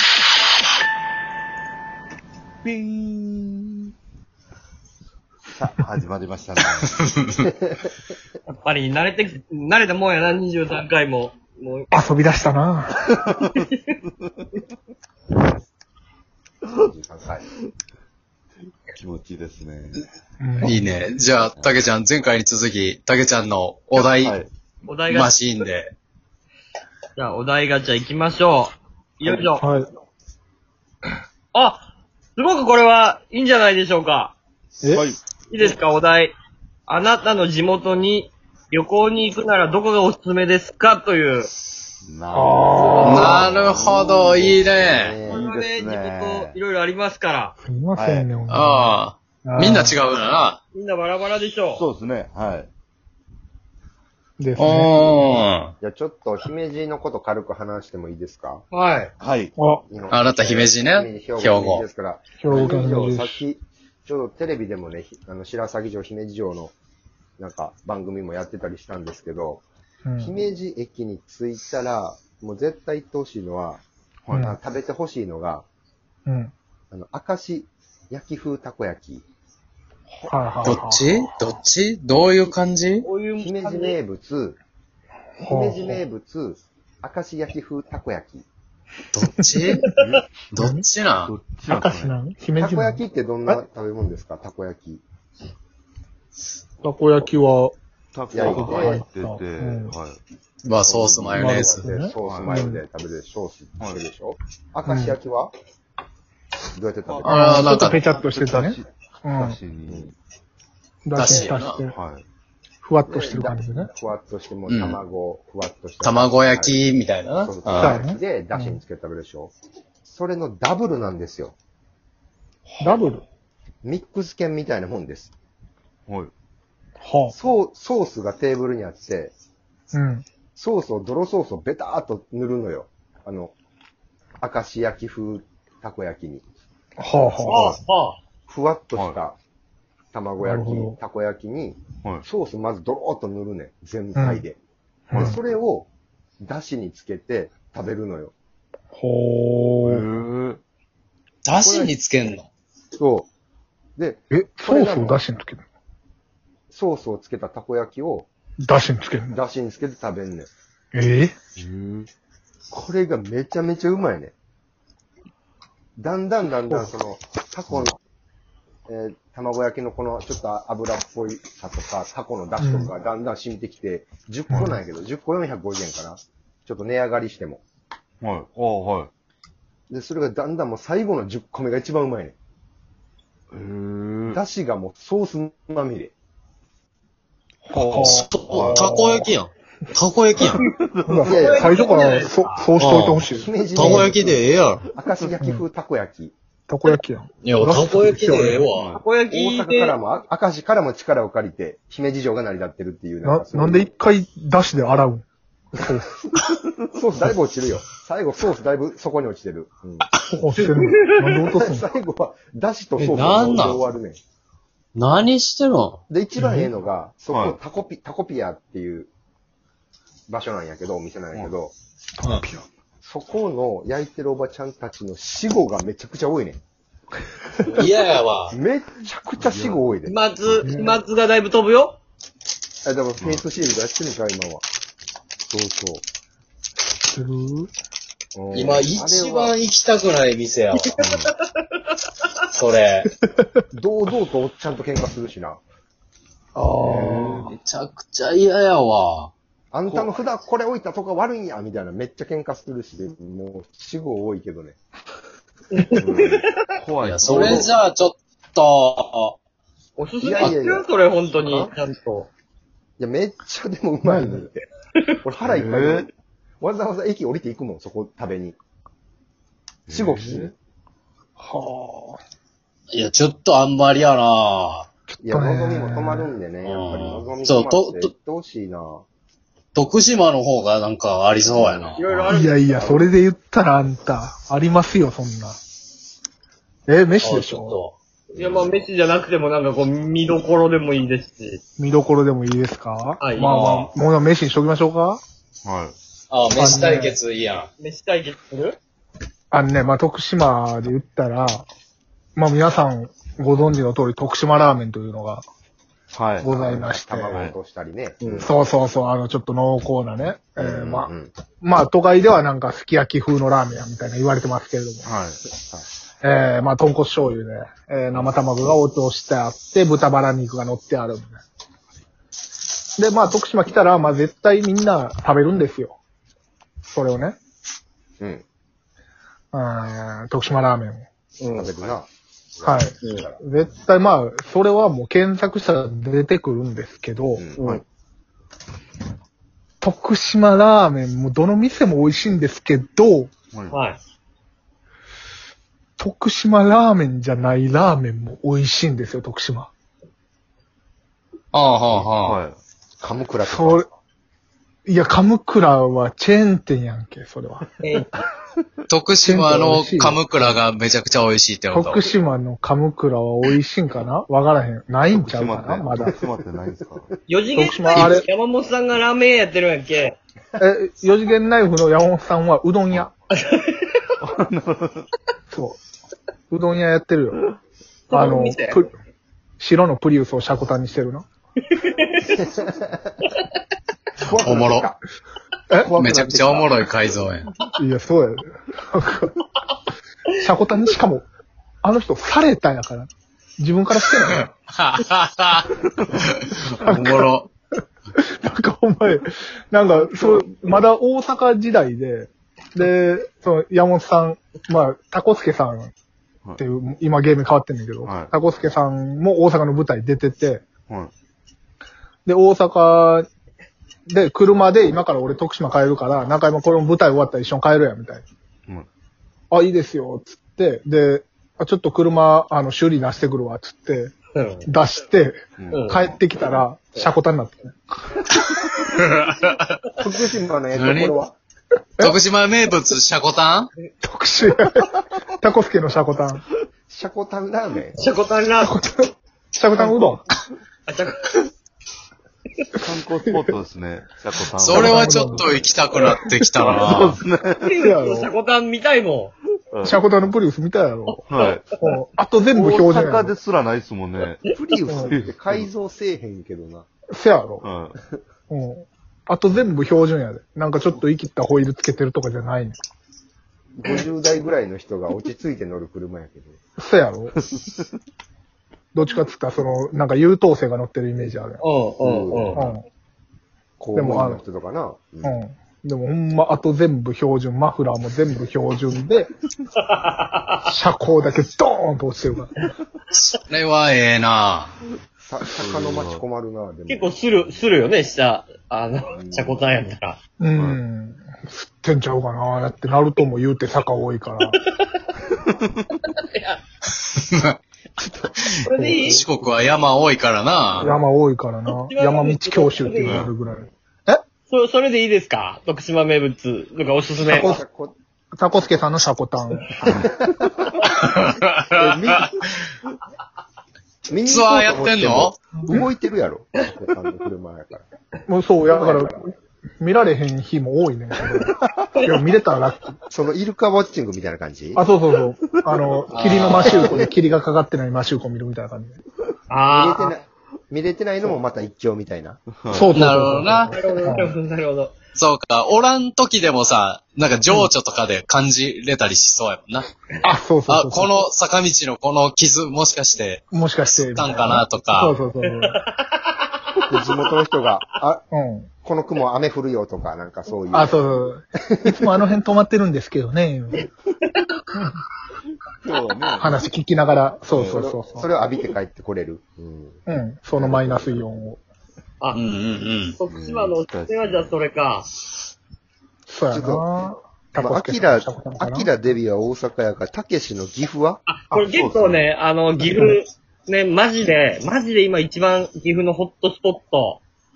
ピーンさあ、始まりました ね。やっぱり慣れて、慣れたもんやな、23回も。もう、遊び出したなぁ。気持ちいいですね。うんいいね。じゃあ、たけちゃん、前回に続き、たけちゃんのおはい題、お題ガマチシーンで。ャ。じゃあ、お題ガチャ行きましょう。よいしょ。はい。あすごくこれはいいんじゃないでしょうか。えはい。いいですか、お題。あなたの地元に旅行に行くならどこがおすすめですかという。ななるほど、いいねね。こいいれです地元いね。ろいろありますから。すみませんね、ああ。みんな違うな。みんなバラバラでしょそうですね。はい。う。ですね。おじゃあちょっと姫路のこと軽く話してもいいですかう。はい。はい。あ、ー。あなた、姫路ね。姫兵路兵庫庫で。すから。兵庫県姫路の城さっき、ちょうどテレビでもね、ひあの、白鷺城、姫路城の、なんか、番組もやってたりしたんですけど、うん姫路駅に着いたら、もう絶対行ってほしいのは、うんあ食べてほしいのが、うん。あの、明石焼き風たこ焼はいはいはい。どっちどっちどういう感じこういき。う姫路名物、姫路名物、明石焼き風たこ焼き。どっ ちどっちなどっちだ明こ石れなの姫た路こなの焼きってどんな食べ物ですかたこ焼き。たこ焼きは、タコが入ってて、焼いてうんはい。まあ、ソース、マヨネーソズ。ねースマヨで食べるソースしてるでしょ明石焼きはどうやって食べるああ、ちょなんっとか、ペチャっとしてただねし。、うんだ。しに。だしにだ足しやして、はい。ふわっとしてる感じでね。ふわっとしてもう卵、ふわっとした。卵焼きみたいは。ないそうあ卵焼きでだしにつけて食べるでしょそれのダブルなんですよ。ダブル。ミックス犬みたいなもんです。はい。はソーソースがテーブルにあって、あ。うん。ソースを、泥ソースをベターっと塗るのよ。あの、明石焼き風たこ焼きに。はあはああ、ああ。ふわっとした卵焼なるほどき、たこ焼きに、はい。ソースまずドローっと塗るねん。全体で。あ。うんで、それを、だしにつけて食べるのよ。ほー。ー。だしにつけんのそう。で、え、ソースをだしにつけるソースをつけたたこ焼きを、のだしにつけるのだしにつけて食べんねん。ええこれがめちゃめちゃうまいねん。だんだんだんだん、その、タコの、えー卵焼きのこの、ちょっと油っぽいさとか、タコのだしとか、だんだん染みてきて、10個なんやけど、10個450円かな。ちょっと値上がりしても。はい。ああ、はい。で、それがだんだんもう最後の10個目が一番うまいねん。へぇだしがもうソースまみれ。はたこ焼きやん。たこ焼きやん。 あ。いやいや最初からそ、そうしておいてほしい。姫路たこ焼きでで。ええやろ。明石焼き風たこ焼き。たこ焼きやん。いや、たこ焼きでええわ。たこ焼大き阪でから、も、あ明石からも力を借りて、姫路城が成り立ってるっていう。な、かそういなうんで一回出しで洗うんソースだいぶ落ちるよ。最後ソースだいぶそこに落ちてる。うんこうしてるのなんで落とすの最後は、だしとソースえなんでなん終わるねん。何してんので、一番ええのが、そはこいタコピ、タコピアっていう場所なんやけど、お店なんやけど、そこの焼いてるおばちゃんたちの死後がめちゃくちゃ多いね嫌やわ。ん。めちゃくちゃ死後多いで飛。沫、飛沫がだいぶ飛ぶよ。あ、でもフェイスシールドやってるんか、今は。そうそう。知ってるうん今、一番行きたくない店やわ。それ。堂々とおっちゃんと喧嘩するしな。ああ。めちゃくちゃ嫌やわ。あんたの普段これ置いたとか悪いんや、みたいな。めっちゃ喧嘩するし、もう死後多いけどね。 怖いい。や、それじゃあちょっと、おすすいめやいやいやですよ、それ、本当に。あちゃんと。。いや、めっちゃでもうまいねって。俺腹いっぱえいでー。わざわざ駅降りていくもん、そこ食べに。死後する。はあ。いや、ちょっとあんまりやないや、望みも止まるんでね。んやっぱり望みそう止まっとてと行ってほしいな。徳島の方がなんかありそうやないろいろあるいやいや、それで言ったらあんた、ありますよ、そんな。え、飯でしょょいや、まあ、飯じゃなくてもなんかこう、見どころでもいいですし。見どころでもいいですかはいまあまあ、もう飯にしときましょうかはああ、飯対決いいや飯対決するあのね、まあ徳島で言ったら、まあ皆さんご存知の通り徳島ラーメンというのがい。はい。ございまして、卵落としたりね。そうそうそう、あのちょっと濃厚なね、えーまあう、んまあ都会ではなんかすき焼き風のラーメンやみたいな言われてますけれども、はい。えー、まあ豚骨醤油で、えー生卵が落としてあって、豚バラ肉が乗ってあるんで。で、まあ徳島来たら、まあ絶対みんな食べるんですよ。それをね、うん。うん、徳島ラーメンを。食べるな。はい。絶対まあ、それはもう検索したら出てくるんですけど、うん。はい。徳島ラーメンもどの店も美味しいんですけど、はい。徳島ラーメンじゃないラーメンも美味しいんですよ、徳島。ああ、はあ、はあ。はい。カムクラとそか。れ、いや、カムクラはチェーン店やんけ、それは。徳島のカムクラがめちゃくちゃ美味しいってこと。徳島のカムクラは美味しいんかなわからへん。ないんちゃうかなまだ。詰まってないんですか四次元徳島あれ山本さんがラーメン屋やってるんやっけえ、四次元ナイフの山本さんはうどん 屋。そう。うどん屋やってるよ。あそのの店、プ白のプリウスをシャコタンにしてるな。おもろ。めちゃくちゃおもろい改造 やん。いや、そうやで。 なんかシャコタンにしかも、あの人、されたやから。自分からしてない。おもろ。なんかお前、なんか、そう、まだ大阪時代で、で、その、山本さん、まあ、タコスケさんっていう、今ゲーム変わってんだけど、はいタコスケさんも大阪の舞台出てて、はい。で、大阪で、車で今から俺徳島帰るから、中山これも舞台終わったら一緒に帰るや、みたいな。あ、いいですよ、つって、で、あちょっと車、あの、修理出してくるわ、つって、うん。出して、うん帰ってきたら、シャコタンになってね。徳島のええところは徳島名物、シャコタン特殊タコスケのシャコタン。シャコタンラーメンシャコタンラーメン。シャコタンうどん。あ、シャコ観光スポットですね。シャコさん。それはちょっと行きたくなってきた な。プリウスのシャコタン見たいもシャコタンのプリウス見たやろ。はい。うんあと全大部標準や阪ろ。ですらないですもんね。プリウスって改造せえへんけどな。せやろ。はうん。あと全部標準やで。なんかちょっと生きったホイールつけてるとかじゃないねん。 50代ぐらいの人が落ち着いて乗る車やけど。せや ろ。どっちかっつったら、その、なんか優等生が乗ってるイメージあるやん。うん、うん、うん。ん。公務員の人とかな。うんうん。うん。でもほんま、あと全部標準、マフラーも全部標準 で、車高だけドーンと落ちてるから。それはええな。さ、坂の町困るな、でも。結構する、するよね、下。あの、シャコタンやったら。うん。吸ってんちゃうかなってなるとも言うて坂多いから。それでいい四国は山多いからな。山多いからな。山道教習って言われるぐらい。そ、それでいいですか徳島名物とかおすすめ。こうさこタコスケさんのシャコタン。 見にツ行こアーうやとっ思てんのても動いてるやろ。坂さんの車やから。もうそう、やだから、見られへん日も多いね。いや、見れたらラッキー。そのイルカウォッチングみたいな感じあ、そうそうそう。あの、霧のマシューコで霧がかかってないマシューコ見るみたいな感じで。見れあてない。見れてないのもまた一興みたいな。そうそうそうそうなるほどなあ。。なるほど、なるほど、なるほど。そうか、おらん時でもさ、なんか情緒とかで感じれたりしそうやもんな。あ、そうそうあ、そう。この坂道のこの傷もしかして、もしかして。吸ったんかなとかそうそうそう。で地元の人が、あ、うん。この雲雨降るよとか、なんかそういう。あ、そうそう。いつもあの辺止まってるんですけどね。そうね。話聞きながら。そうそそうれそをうそそう。れを浴びて帰ってこれる。うん。うん。そのマイナスイオンを。あうん、うんうん。徳島のおすすめはじゃあそれか。そうやちな。タまあ、コアスケキさんのラシャコタン、かアなキラデビは大阪やから、たけしの岐阜はあ、これ結構ね、あの、岐阜、ね、マジで、マジで今一番岐阜のホットスポット。